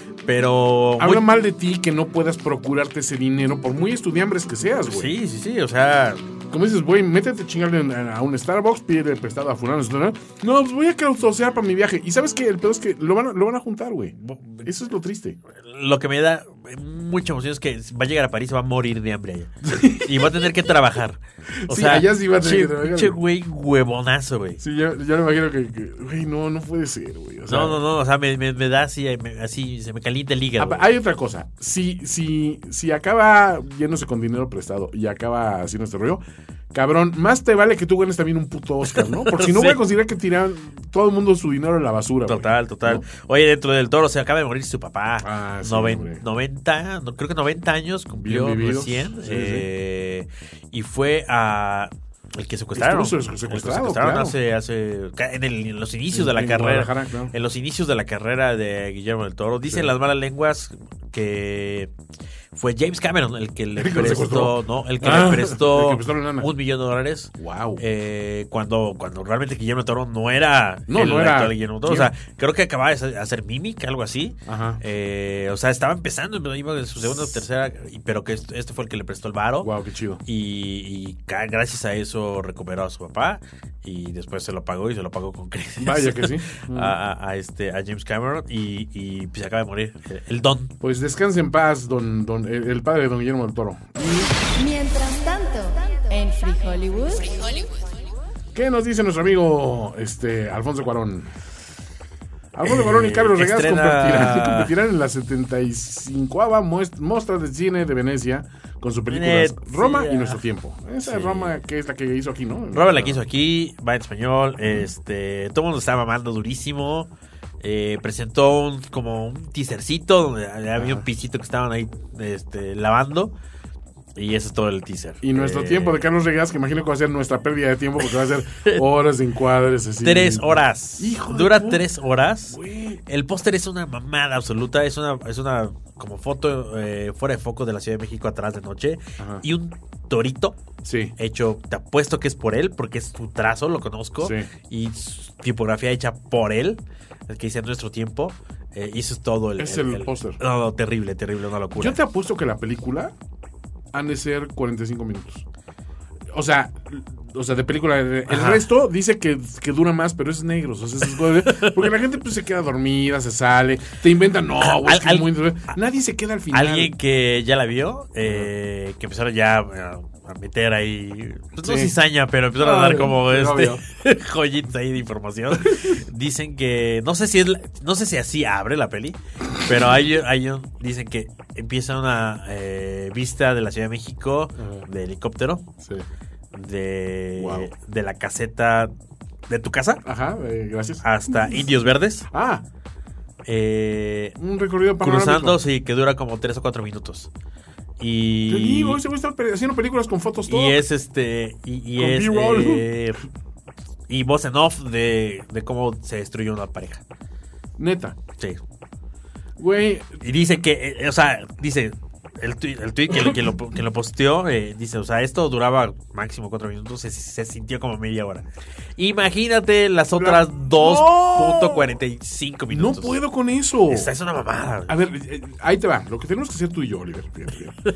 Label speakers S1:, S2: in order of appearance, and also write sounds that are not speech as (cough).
S1: pero... muy-
S2: Habla mal de ti que no puedas procurarte ese dinero, por muy estudiambres que seas, güey.
S1: Sí, sí, sí, o sea,
S2: Como dices, güey, métete a chingarle en- a un Starbucks, pide prestado a fulano, etcétera. No, pues voy a crowdsourcear para mi viaje. Y sabes que el pedo es que lo van a, lo van a juntar, güey. Eso es lo triste.
S1: lo que me da mucha emoción es que va a llegar a París y va a morir de hambre allá. y va a tener que trabajar. O
S2: Sí,
S1: sea,
S2: allá sí va a tener
S1: che-
S2: que trabajar.
S1: che güey, huevonazo, güey.
S2: Sí, yo, yo me imagino que, que, güey, no, no puede ser, güey. O sea,
S1: no, no, no, o sea, me, me- me da así, me- así, se me calienta el hígado.
S2: apa- Ah, Hay otra cosa. Si, si, si acaba yéndose con dinero prestado y acaba haciendo este rollo, cabrón, más te vale que tú ganes también un puto Oscar, ¿no?
S1: (laughs)
S2: Porque si no
S1: Sí.
S2: voy a considerar que tiran todo el mundo su dinero a la basura. güey.
S1: Total, total.
S2: ¿No?
S1: Oye, dentro del toro se acaba de morir su papá.
S2: Ah, sí,
S1: Noven-
S2: hombre.
S1: 90, no, creo que 90 años cumplió
S2: Bien vividos.
S1: recién.
S2: Sí, sí.
S1: eh, Y fue a. El que secuestraron.
S2: Estuvo se-
S1: El que
S2: secuestrado, claro.
S1: hace, hace- ca- en, el- en los inicios de la
S2: En
S1: carrera.
S2: Guadalajara, claro.
S1: En los inicios de la carrera de Guillermo del Toro. Dicen
S2: Sí.
S1: las malas lenguas que fue James Cameron el que
S2: (laughs)
S1: le
S2: El que lo secuestró.
S1: prestó, ¿no? El que
S2: Ah,
S1: le
S2: el
S1: prestó
S2: que prestó la lana.
S1: un millón de dólares.
S2: Wow.
S1: Eh, cuando, cuando realmente Guillermo Toro no era
S2: No,
S1: el
S2: no era
S1: actual Guillermo Toro. O sea, creo que acababa de hacer- hacer Mimic, algo así.
S2: Ajá.
S1: Eh, o sea, estaba empezando, pero iba en su segunda o tercera, y- pero que este, este fue el que le prestó el varo.
S2: wow, qué chido.
S1: Y, y ca- gracias a eso recuperó a su papá y después se lo pagó y se lo pagó con creces.
S2: Vaya que sí.
S1: (laughs) A, a- a este, a James Cameron y, y pues, se acaba de morir. El, el don.
S2: Pues descanse en paz, don, don, el, el padre de don Guillermo del Toro.
S3: Mientras tanto, en Free Hollywood.
S2: ¿Qué nos dice nuestro amigo este Alfonso Cuarón? Alfonso Cuarón y Carlos
S1: Eh,
S2: Regas
S1: estrena-
S2: competirán, competirán en la 75 muestra de cine de Venecia con sus películas
S1: Venecia.
S2: Roma y Nuestro Tiempo. Esa
S1: ah, Sí.
S2: es Roma que es la que hizo aquí, ¿no?
S1: Robert la quiso aquí, va en español, este, todo el mundo está mamando durísimo. eh, presentó un, como un teasercito donde había un pisito que estaban ahí este, lavando. Y eso es todo el teaser.
S2: Y Nuestro
S1: Eh,
S2: Tiempo de Carlos Regas, que imagino que va a ser nuestra pérdida de tiempo porque va a
S1: (laughs)
S2: ser horas de encuadres. Así.
S1: Tres horas.
S2: Hijo de
S1: Dura
S2: puta.
S1: tres horas.
S2: Güey.
S1: El póster es una mamada absoluta. Es una, es una como foto eh, fuera de foco de la Ciudad de México atrás de noche.
S2: Ajá.
S1: Y un torito
S2: Sí.
S1: hecho, te apuesto que es por él, porque es su trazo, lo conozco.
S2: Sí.
S1: Y su tipografía hecha por él, el que dice nuestro tiempo. eh, y eso es todo el.
S2: Es el póster.
S1: No, no, terrible, terrible, una locura.
S2: Yo te apuesto que la película han de ser 45 minutos. O sea, o sea, de película. El
S1: Ajá.
S2: resto dice que, que dura más, pero es negro. O sea, esas cosas- porque la gente pues, se queda dormida, se sale, te inventan. No, güey, es que
S1: Al-
S2: es muy-
S1: al-
S2: Nadie se queda al final.
S1: Alguien que ya la vio, eh, que empezaron ya eh, a meter ahí, pues no
S2: Sí.
S1: cizaña, pero empezaron a dar
S2: Ay,
S1: como
S2: obvio.
S1: este (laughs) joyitas ahí de información. Dicen que, no sé si es, la- no sé si así abre la peli, pero hay, hay un- dicen que empieza una eh, vista de la Ciudad de México
S2: Ajá.
S1: de helicóptero,
S2: Sí.
S1: de,
S2: Wow.
S1: de la caseta de tu casa
S2: Ajá, eh, gracias.
S1: hasta Indios Verdes.
S2: Ah,
S1: Eh,
S2: un recorrido panorámico.
S1: cruzando, sí, que dura como 3 o 4 minutos. Y,
S2: Te digo, ese güey está pe- haciendo películas con fotos todo.
S1: y es este. Y, y
S2: Con
S1: es.
S2: B-roll.
S1: eh, y voz en off de, de cómo se destruyó una pareja.
S2: Neta.
S1: Sí.
S2: Güey,
S1: Y dice que, eh, o sea, dice el tweet, el tweet que, lo- que lo, que lo posteó, eh, dice, o sea, esto duraba máximo cuatro minutos, se, se sintió como media hora. Imagínate las otras 2.45
S2: no
S1: minutos.
S2: puedo con eso.
S1: Esta es una mamada.
S2: A ver, eh, ahí te va. Lo que tenemos que hacer tú y yo, Oliver, fíjate bien,